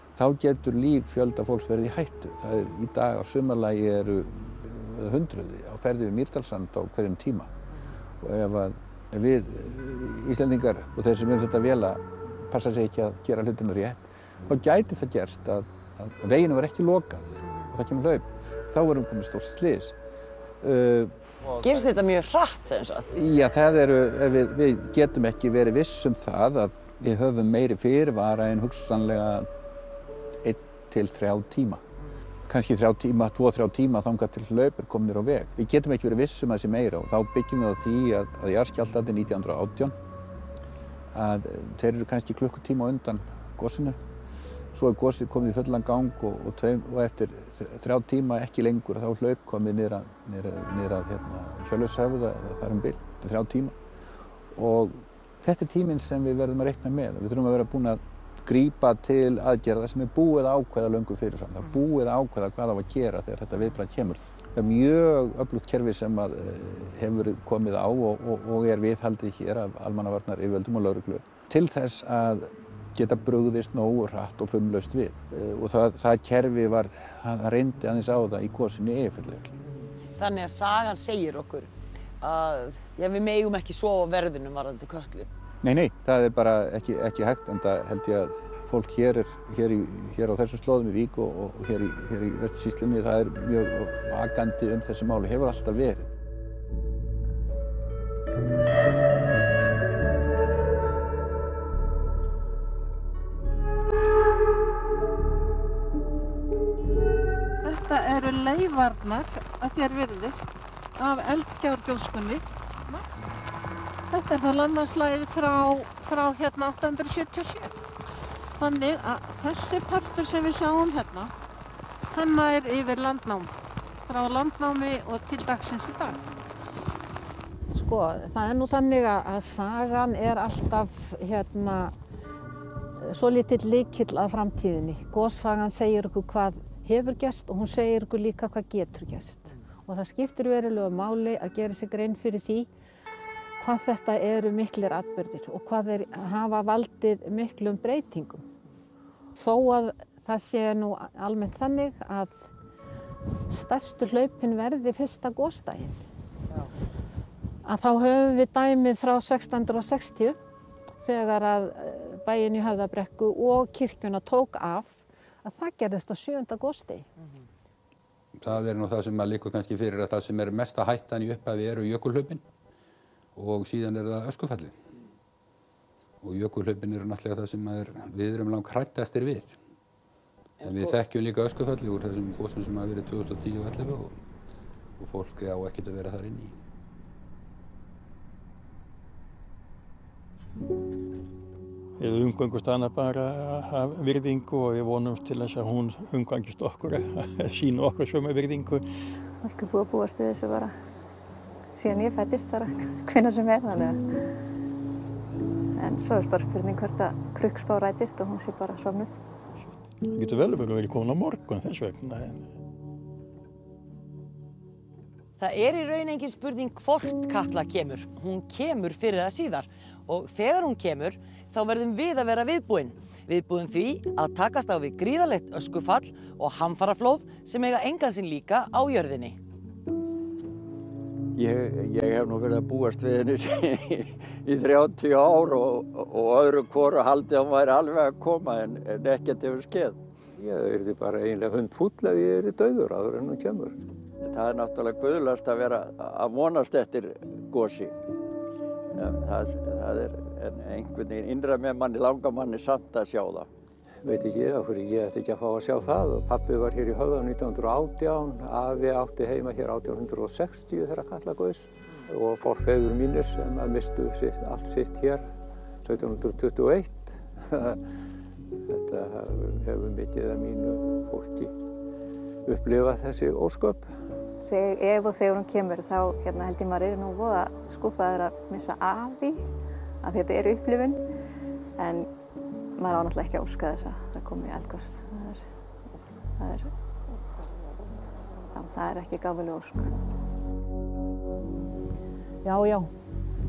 þá getur líf fjölda fólks verið í hættu. Það er í dag á sumarlægi eru hundruði á ferði við Mýrdalsand á hverjum tíma. Og ef, að, við Íslendingar og þeir sem um þetta vela passa sig ekki að gera hlutinu rétt, þá gæti það gerst að, að veginu var ekki lokað og það kemur hlaup. Þá erum komið stórt slis. Uh, Gerst þetta mjög hratt, sem sagt? Já, það eru, við, við getum ekki verið viss um það að við höfum meiri fyrirvara en hugsanlega einn til þrjá tíma. Kannski þrjá tíma, tvo, þrjá tíma þangar til hlaup er kominir á veg. Við getum ekki verið viss um að sé meira og þá byggjum við á því að, að jarðskjálftandi 1918 að þeir eru kannski klukkutíma undan gósinu. Svo er gósið komið í fullan gang og, og, tveim, og eftir þrjá tíma ekki lengur þá hlaup komið niður að, að hérna, Hjörlöfshöfuð eða þar um er þrjá tíma. Og þetta er tíminn sem við verðum að reikna með. Við þurfum að vera búin að grípa til aðgerða sem er búið ákveða löngu fyrirfram. Það er búið að ákveða hvað var að gera þegar þetta viðbræð kemur. Það er mjög öflugt kerfi sem að, hefur komið á og, og, og er viðhaldið hér af almannavarnar yfirvöldum og lauruglu til þess að geta brugðist nógu hratt og fumlaust við. Og það, það kerfi var, það reyndi aðeins á það í góðsynni eifirlega. Þannig að sagan segir okkur að já, við megum ekki sofa verðinum varðandi köllu. Nei, nei, það er bara ekki, ekki hægt en það held ég að fólk hér, er, hér, í, hér á þessum slóðum í Vík og, og hér í, í Vestusíslinni það er mjög vakandi um þessi máli, hefur alltaf verið. Þetta eru leifarnar að þér virðist af eldgjárgjóskunni. Þetta er það landnarslæðið frá, frá hérna 877. Þannig að þessi partur sem við sjáum hérna, hennar er yfir landnám. Frá landnámi og til dagsins í dag. Sko, það er nú þannig að sagan er alltaf hérna svo litill líkill að framtíðinni. Góðsagan segir okkur hvað hefur gæst og hún segir okkur líka hvað getur gæst. Og það skiptir verulegu máli að gera sig grein fyrir því hvað þetta eru miklir atbyrðir og hvað þeir hafa valdið miklum breytingum. Þó að það sé nú almennt þannig að stærstu hlaupin verði fyrsta góðstægin. Að þá höfum við dæmið frá 1660 þegar að bæin í Höfðabrekku og kirkjuna tók af að það gerðist á sjönda góðstægi. Það er nú það sem að líka kannski fyrir að það sem er mesta hættan í upphafi eru jökulhlaupin og síðan er það öskufalli. Og jökulhlaupin eru náttúrulega það sem er, við erum langt hrættastir við. En við þekkjum líka öskufalli úr þessum fósum sem hafa verið 2010 og 2011 og, og fólk á ekkert að vera þar inn í. Við umgangust hana bara af virðingu og við vonum til þess að hún umgangist okkur að sína okkur sömu virðingu. Fólk er búið að búast við þessu bara síðan ég fættist bara hvenna sem er þannig að en svo er bara spurning hvert að krukkspá rætist og hún sé bara sofnuð. Það getur vel verið komin á morgun þess vegna. Það er í raun engin spurning hvort Katla kemur. Hún kemur fyrir það síðar og þegar hún kemur þá verðum við að vera viðbúin. Viðbúin því að takast á við gríðalegt öskufall og hamfaraflóð sem eiga engansinn líka á jörðinni. Ég, ég hef nú verið að búast við henni í 30 ár og, og öðru hvoru haldi að hún væri alveg að koma en, en ekkert hefur skeið. Ég er því bara einlega hundfull ef ég er í dauður áður en hún kemur. Það er náttúrulega guðlast að vera að vonast eftir gósi. Það, það er einhvern veginn innra með manni, langar manni samt að sjá það. Veit ekki af hverju ég ætti ekki að fá að sjá það. Pappi var hér í höfðan 1918, afi átti heima hér 1860 þegar kalla góðs og forfeður mínir sem að mistu sitt, allt sitt hér 1721. Þetta hefur mikið að mínu fólki upplifað þessi ósköp. þeg, ef og þegar hún kemur þá hérna, held ég maður er nú voða skúfaður að missa af því að þetta er upplifun en maður á náttúrulega ekki að óska þess að það komi eldgós. Það er, það er, já, það er ekki gafalega ósk. Já, já.